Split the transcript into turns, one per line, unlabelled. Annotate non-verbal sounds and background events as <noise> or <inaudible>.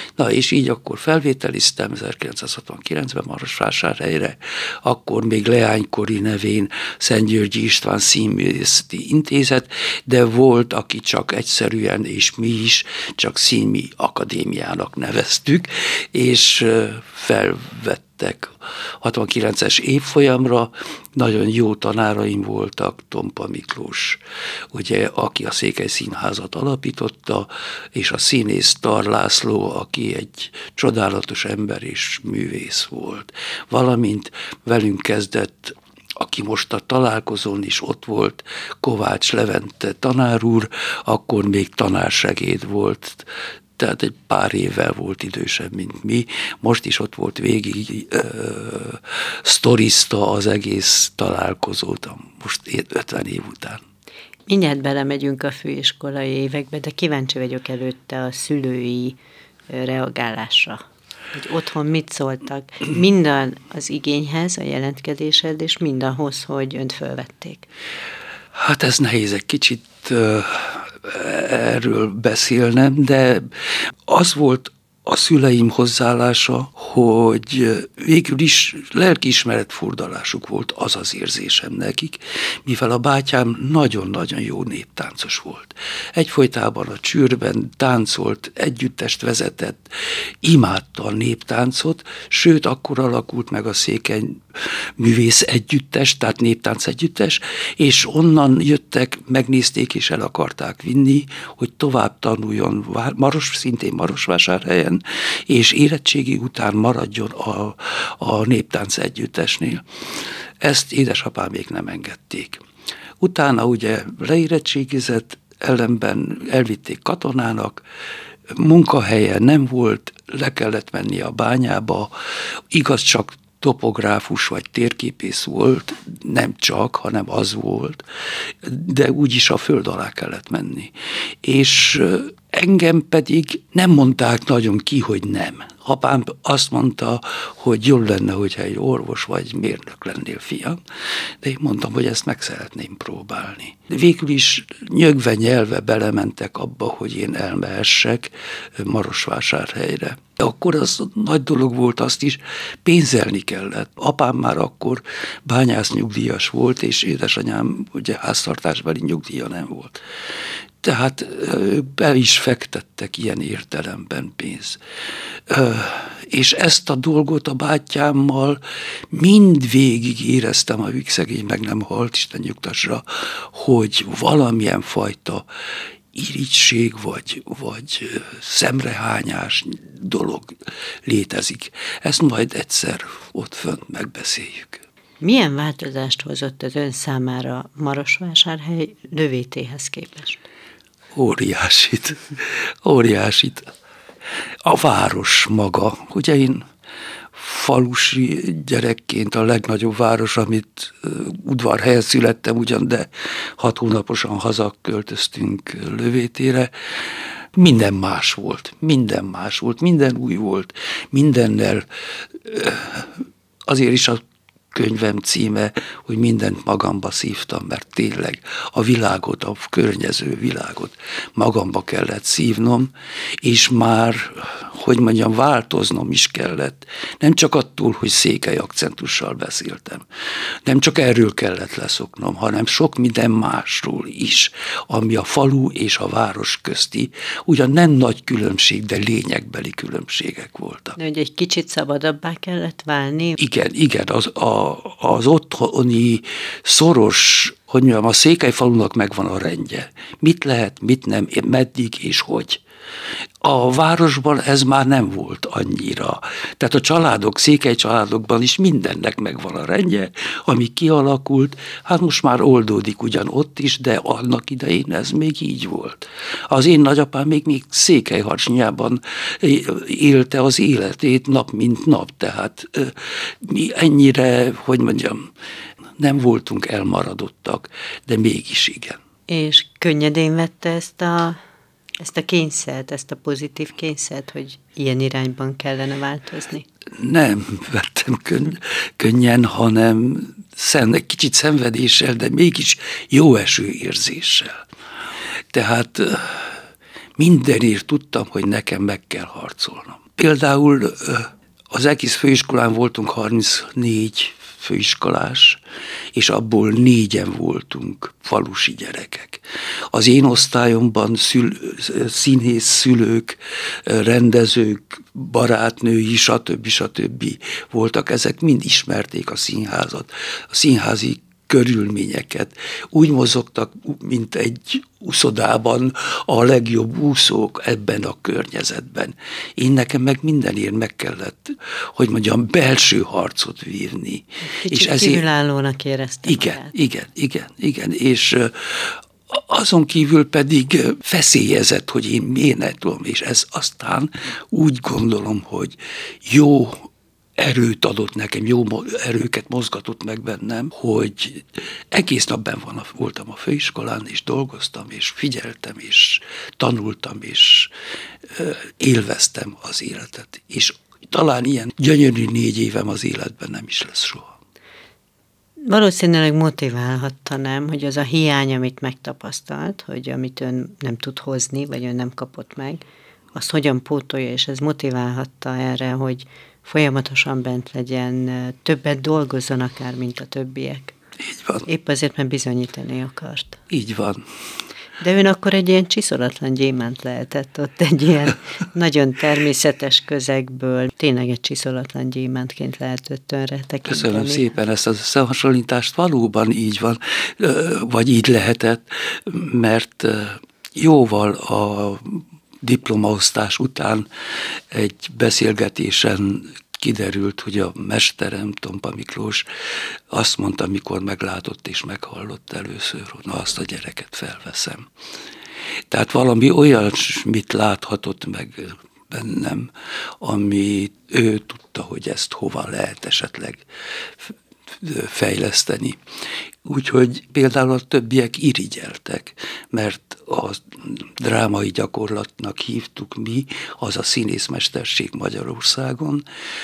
Na és így akkor felvételiztem 1969-ben Marosvásárhelyre, akkor még Leánykori nevén Szent Györgyi István Színművészeti Intézet, de volt, aki csak egyszerűen, és mi is csak színmi akadémiának neveztük, és felvettek 69-es évfolyamra, nagyon jó tanáraim voltak, Tompa Miklós, ugye, aki a Székely Színházat alapította, és a színész Tar László, aki egy csodálatos ember és művész volt. Valamint velünk kezdett aki most a találkozón is ott volt, Kovács Levente tanár úr, akkor még tanársegéd volt, tehát egy pár évvel volt idősebb, mint mi. Most is ott volt végig ö, sztoriszta az egész találkozót, most 50 év után.
Mindjárt belemegyünk a főiskolai évekbe, de kíváncsi vagyok előtte a szülői reagálásra hogy otthon mit szóltak, <clears throat> minden az igényhez, a jelentkezésed, és mindahhoz, hogy önt fölvették.
Hát ez nehéz egy kicsit uh, erről beszélnem, de az volt a szüleim hozzáállása, hogy végül is lelkiismeret furdalásuk volt az az érzésem nekik, mivel a bátyám nagyon-nagyon jó néptáncos volt. Egyfolytában a csűrben táncolt, együttest vezetett, imádta a néptáncot, sőt, akkor alakult meg a székeny művész együttes, tehát néptánc együttes, és onnan jöttek, megnézték és el akarták vinni, hogy tovább tanuljon Maros, szintén Marosvásárhelyen, és érettségi után maradjon a, a néptánc együttesnél. Ezt édesapám még nem engedték. Utána ugye leérettségizett, ellenben elvitték katonának, munkahelye nem volt, le kellett menni a bányába, igaz csak topográfus vagy térképész volt, nem csak, hanem az volt, de úgyis a föld alá kellett menni. És engem pedig nem mondták nagyon ki, hogy nem. Apám azt mondta, hogy jobb lenne, hogyha egy orvos vagy mérnök lennél, fiam, de én mondtam, hogy ezt meg szeretném próbálni. De végül is nyögve nyelve belementek abba, hogy én elmehessek Marosvásárhelyre. De akkor az nagy dolog volt, azt is pénzelni kellett. Apám már akkor bányász nyugdíjas volt, és édesanyám ugye háztartásbeli nyugdíja nem volt. Tehát be is fektettek ilyen értelemben pénz. És ezt a dolgot a bátyámmal mind végig éreztem, amíg szegény meg nem halt, Isten nyugtasra, hogy valamilyen fajta irigység vagy, vagy szemrehányás dolog létezik. Ezt majd egyszer ott fönt megbeszéljük.
Milyen változást hozott az ön számára Marosvásárhely lövétéhez képest?
Óriásit. Óriásit. A város maga. Ugye én falusi gyerekként a legnagyobb város, amit udvarhelyen születtem ugyan, de hat hónaposan hazaköltöztünk lövétére. Minden más volt, minden más volt, minden új volt, mindennel azért is a könyvem címe, hogy mindent magamba szívtam, mert tényleg a világot, a környező világot magamba kellett szívnom, és már, hogy mondjam, változnom is kellett. Nem csak attól, hogy székely akcentussal beszéltem, nem csak erről kellett leszoknom, hanem sok minden másról is, ami a falu és a város közti, ugyan nem nagy különbség, de lényegbeli különbségek voltak.
De hogy egy kicsit szabadabbá kellett válni?
Igen, igen, az, a, az otthoni szoros, hogy mondjam, a székelyfalunak megvan a rendje. Mit lehet, mit nem, meddig és hogy. A városban ez már nem volt annyira. Tehát a családok, székely családokban is mindennek megvan a rendje, ami kialakult, hát most már oldódik ugyan ott is, de annak idején ez még így volt. Az én nagyapám még, még székelyharcsnyában élte az életét nap mint nap, tehát mi ennyire, hogy mondjam, nem voltunk elmaradottak, de mégis igen.
És könnyedén vette ezt a ezt a kényszert, ezt a pozitív kényszert, hogy ilyen irányban kellene változni?
Nem vettem könny- könnyen, hanem egy kicsit szenvedéssel, de mégis jó eső érzéssel. Tehát mindenért tudtam, hogy nekem meg kell harcolnom. Például az egész főiskolán voltunk 34 főiskolás, és abból négyen voltunk falusi gyerekek. Az én osztályomban szül, színész szülők, rendezők, barátnői, stb. stb. voltak, ezek mind ismerték a színházat. A színházi körülményeket. Úgy mozogtak, mint egy úszodában a legjobb úszók ebben a környezetben. Én nekem meg mindenért meg kellett, hogy mondjam, belső harcot vívni.
Kicsit és ezért, kívülállónak éreztem.
Igen, magát. igen, igen, igen. És azon kívül pedig feszélyezett, hogy én miért ne tudom, és ez aztán úgy gondolom, hogy jó erőt adott nekem, jó erőket mozgatott meg bennem, hogy egész nap ben van, voltam a főiskolán, és dolgoztam, és figyeltem, és tanultam, és élveztem az életet. És talán ilyen gyönyörű négy évem az életben nem is lesz soha.
Valószínűleg motiválhatta nem, hogy az a hiány, amit megtapasztalt, hogy amit ön nem tud hozni, vagy ön nem kapott meg, azt hogyan pótolja, és ez motiválhatta erre, hogy folyamatosan bent legyen, többet dolgozzon akár, mint a többiek.
Így van.
Épp azért, mert bizonyítani akart.
Így van.
De ön akkor egy ilyen csiszolatlan gyémánt lehetett ott, egy ilyen <laughs> nagyon természetes közegből. Tényleg egy csiszolatlan gyémántként lehetett önre tekinteni.
Köszönöm szépen ezt az összehasonlítást. Valóban így van, vagy így lehetett, mert jóval a diplomaosztás után egy beszélgetésen kiderült, hogy a mesterem, Tompa Miklós azt mondta, mikor meglátott és meghallott először, hogy na azt a gyereket felveszem. Tehát valami olyasmit láthatott meg bennem, ami ő tudta, hogy ezt hova lehet esetleg fejleszteni. Úgyhogy például a többiek irigyeltek, mert a drámai gyakorlatnak hívtuk mi, az a színészmesterség Magyarországon.